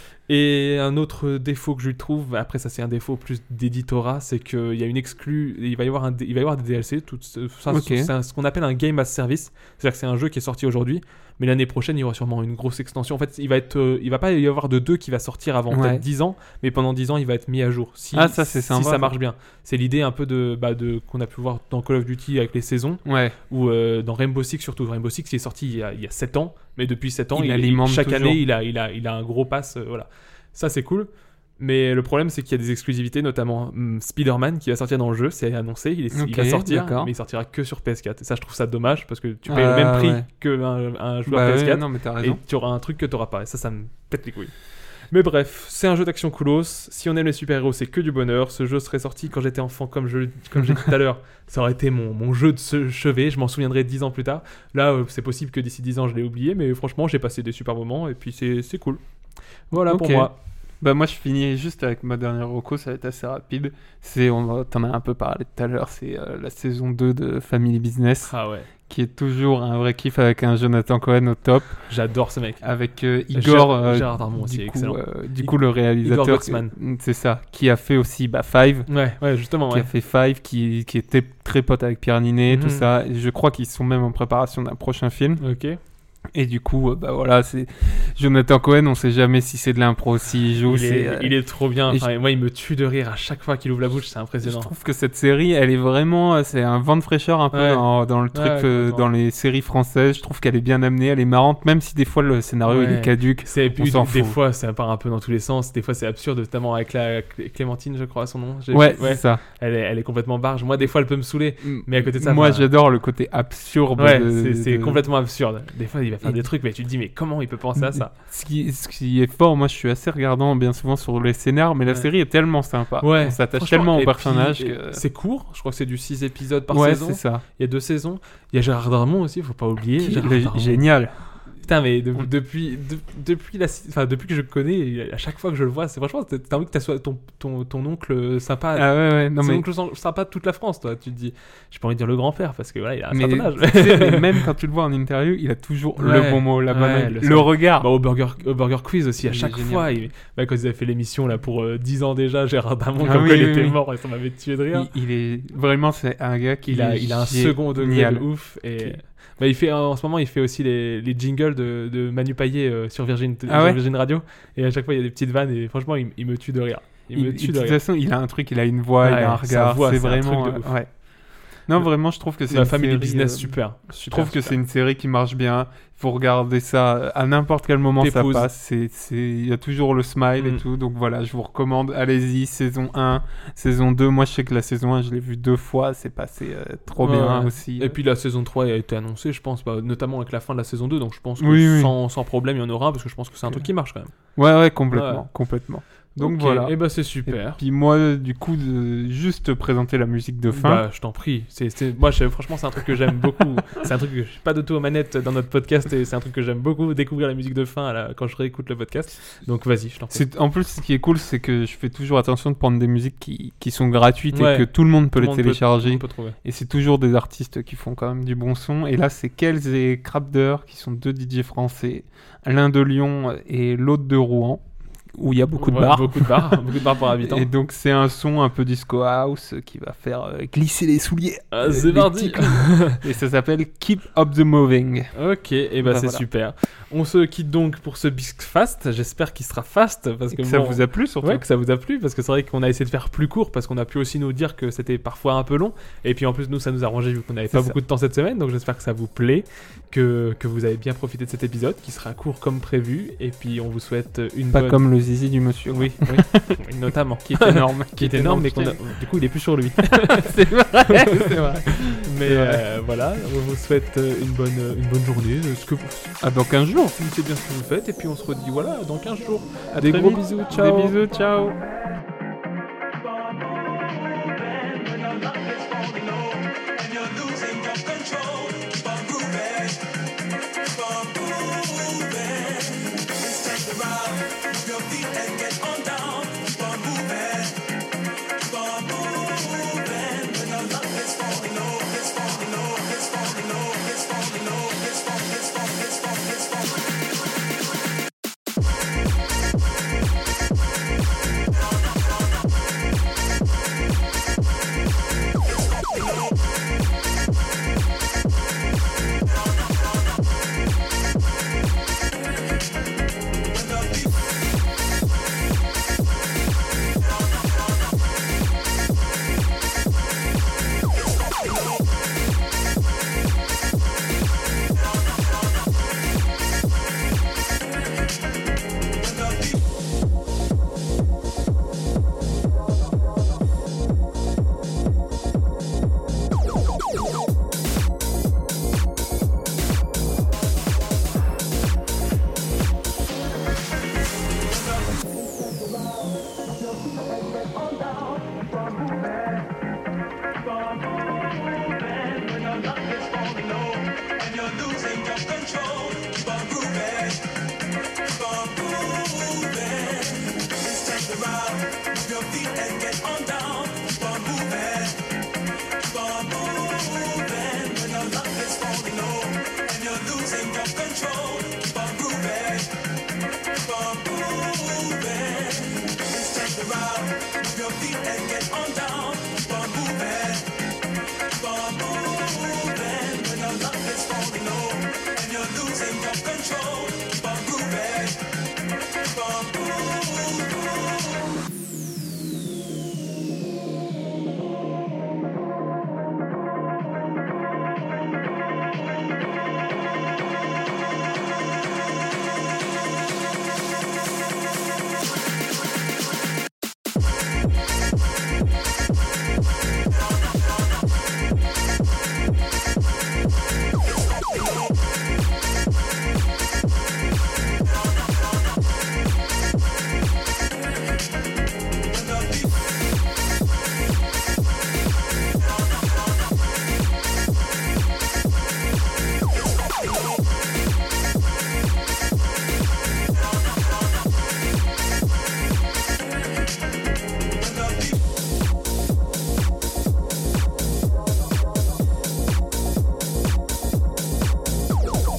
Et un autre défaut que je lui trouve, après ça c'est un défaut plus d'éditorat, c'est qu'il y a une exclue, il va y avoir, un, dé- il va y avoir des DLC, tout ce- ça, Ok. c'est un- ce qu'on appelle un game as service, c'est-à-dire que c'est un jeu qui est sorti aujourd'hui, mais l'année prochaine il y aura sûrement une grosse extension. En fait, il va être, euh, il va pas y avoir de deux qui va sortir avant Ouais. peut-être 10 ans, mais pendant 10 ans il va être mis à jour. Si, Ah, ça, c'est si sympa, ça ça. marche bien. C'est l'idée un peu de, bah, de qu'on a pu voir dans Call of Duty avec les saisons, Ouais. ou euh, dans Rainbow Six surtout. Rainbow Six il est sorti il y a, il y a 7 ans, mais depuis 7 ans, Il alimente chaque toujours. année il a, il, a, il a un gros pass. euh, voilà. Ça c'est cool. Mais le problème, c'est qu'il y a des exclusivités, notamment hum, Spider-Man qui va sortir dans le jeu, c'est annoncé, il, est- il Ok, va sortir, d'accord. mais il sortira que sur PS4. Et ça, je trouve ça dommage parce que tu payes le Ah, même prix ouais. qu'un un joueur Bah ouais, PS4 non, mais t'as et raison. tu auras un truc que tu pas. Et ça, ça me pète les couilles. Mais bref, c'est un jeu d'action coolos. Si on aime les super-héros, c'est que du bonheur. Ce jeu serait sorti quand j'étais enfant, comme je comme j'ai dit tout à l'heure. Ça aurait été mon, mon jeu de ce chevet. Je m'en souviendrai dix ans plus tard. Là, euh, c'est possible que d'ici dix ans, je l'ai oublié. Mais franchement, j'ai passé des super moments. Et puis, c'est c'est cool. Voilà pour Ok. moi. Bah moi je finis juste avec ma dernière reco, ça va être assez rapide. C'est on va- t'en as un peu parlé tout à l'heure, c'est euh, la saison 2 de Family Business Ah ouais, qui est toujours un vrai kiff avec un Jonathan Cohen au top j'adore ce mec. avec euh, Igor Gérard- euh, Gérard Darmon aussi, du, coup, excellent. euh, du coup le réalisateur Goxman. que- c'est ça qui a fait aussi bah, Five Ouais, ouais, justement. qui Ouais. a fait Five qui, qui était très pote avec Pierre Ninet tout Mhm. ça Et je crois qu'ils sont même en préparation d'un prochain film Ok. Et du coup, euh, bah voilà, c'est Jonathan Cohen, on sait jamais si c'est de l'impro, s'il joue. Il c'est, est, euh, il est trop bien. et Enfin, Moi, il me tue de rire à chaque fois qu'il ouvre la bouche. C'est Je impressionnant. trouve que cette série, elle est vraiment, euh, c'est un vent de fraîcheur un peu Ouais. dans, dans le truc, euh, complètement. dans les séries françaises. Je trouve qu'elle est bien amenée, elle est marrante, même si des fois le scénario il Ouais. est caduque. C'est On puis, s'en des fout. fois, ça part un peu dans tous les sens. Des fois, c'est absurde, notamment avec la Clé- Clémentine, je crois, son nom. J'ai- Ouais, c'est ça. Elle est, elle est complètement barge. Moi, des fois, elle peut me saouler. Mais à côté de ça, moi enfin, j'adore le côté absurde. Ouais, de- c'est- c'est de- complètement absurde. Des fois, il va faire Et- des trucs, mais tu te dis, mais comment il peut penser à ça Ce qui, ce qui est fort, moi je suis assez regardant bien souvent sur les scénars, mais la Ouais. série est tellement sympa. Ouais, Ah, on s'attache franchement, tellement et au puis, personnage et- que. C'est court, je crois que c'est du 6 épisodes par ouais, saison. c'est ça. Il y a deux saisons. Il y a Gérard Darmon aussi, faut pas oublier. Qui- Gérard le- Darmon. génial. Putain, mais de- depuis, de- depuis, la, enfin, depuis que je le connais, à chaque fois que je le vois, c'est franchement, t'as t'as envie que t'as soit ton, ton, ton oncle sympa. Ah ouais, ouais, non c'est mais. oncle san- sympa de toute la France, toi. Tu te dis, j'ai pas envie de dire le grand-père parce que voilà, il a un Mais, certain âge. tu sais, mais même quand tu le vois en interview, il a toujours le Ouais. bon mot, la bonne Ouais, réplique, le- le, regard. Bah, au, burger, au Burger Quiz aussi, à Il est chaque génial. fois. il- bah, quand ils avaient fait l'émission là pour euh, 10 ans déjà, Gérard Darmon, Ah comme oui, quoi il oui, était oui. mort et ça m'avait tué de rire. Il, il est vraiment c'est un gars qui il a, il a un est second degré génial. de ouf. Et Qui- bah, il fait, en ce moment, il fait aussi les, les jingles de, de Manu Payet euh, sur, Virgin, Ah sur ouais Virgin Radio. Et à chaque fois, il y a des petites vannes. Et franchement, il, il me tue de rire. Il, Il- me il- tue de de toute rire. façon, il a un truc, il a une voix, Ouais, il a un sa regard, voix, c'est c'est un vraiment truc de euh, ouf. ouais. Non, Le- vraiment, je trouve que c'est La une famille série, business, euh, super. Je trouve que c'est une série qui marche bien. Il faut regarder ça euh, à n'importe quel moment, Des ça pauses. passe. C'est- c'est- Il y a toujours le smile Mm. et tout. Donc voilà, je vous recommande. Allez-y, saison 1, saison 2. Moi, je sais que la saison 1, je l'ai vue deux fois. C'est passé euh, trop Ouais, bien ouais. aussi. Et puis la saison 3 a été annoncée, je pense, bah, notamment avec la fin de la saison 2. Donc je pense que Oui, oui. Sans, sans problème, il y en aura un, parce que je pense que c'est un truc qui marche quand même. Ouais, ouais, complètement. Ouais. complètement. Donc Ok, voilà. Et bah c'est Et super. puis moi, euh, du coup, de juste te présenter la musique de fin. Bah, je t'en prie. C'est, c'est- Moi, je- franchement, c'est un truc que j'aime beaucoup. c'est un truc que je suis pas du tout aux manettes dans notre podcast et c'est un truc que j'aime beaucoup, découvrir la musique de fin à la- quand je réécoute le podcast. Donc, vas-y, je t'en prie. C'est- En plus, ce qui est cool, c'est que je fais toujours attention de prendre des musiques qui, qui sont gratuites Ouais. et que tout le monde peut Tout le les monde télécharger. tout le monde peut trouver. Et c'est toujours des artistes qui font quand même du bon son. Et là, c'est Kells et Crabder qui sont deux DJ français, l'un de Lyon et l'autre de Rouen, où il y a beaucoup de Ouais, bars. Beaucoup de bars, beaucoup de bars par habitant. Et donc, c'est un son un peu disco house qui va faire euh, glisser les souliers. Ah, euh, c'est les mardi. petits clous. Et ça s'appelle Keep Up the Moving. Ok, et bah, Bah, c'est voilà. super. On se quitte donc pour ce bisque fast. J'espère qu'il sera fast parce Et que que ça bon, vous a plu surtout Ouais, que ça vous a plu, parce que c'est vrai qu'on a essayé de faire plus court, parce qu'on a pu aussi nous dire que c'était parfois un peu long. Et puis en plus, nous, ça nous a arrangé vu qu'on n'avait C'est pas ça. beaucoup de temps cette semaine, donc j'espère que ça vous plaît, que, que vous avez bien profité de cet épisode, qui sera court comme prévu. Et puis on vous souhaite une Pas bonne... comme le zizi du monsieur. Oui, oui, notamment, qui est énorme, énorme. qui est énorme, mais qu'on a- du coup, il est plus sur lui. C'est vrai, c'est vrai. Mais euh, voilà, on vous souhaite euh, une bonne, euh, une bonne journée, euh, ce que vous Ah, dans 15 jours. finissez bien ce que vous faites, et puis on se redit, voilà, dans 15 jours. À Des très gros vite. bisous, ciao Des bisous, ciao. and you're losing your control. Keep on grooving, keep on moving. Stand around, move your feet and get on down. Keep on moving, keep on moving. When your love is falling low, it's falling low, it's falling low, it's falling low, it's falling, it's falling, it's falling, it's falling. and you're losing your control. Keep on grooving, keep on moving. Stand around, move your feet and get on down. Keep on moving, keep on moving. When your love is falling low and you're losing your control, keep on grooving, keep on moving. Stand around, move your feet and get on down. Keep on moving. Keep on moving when your love is falling low and you're losing your self-control.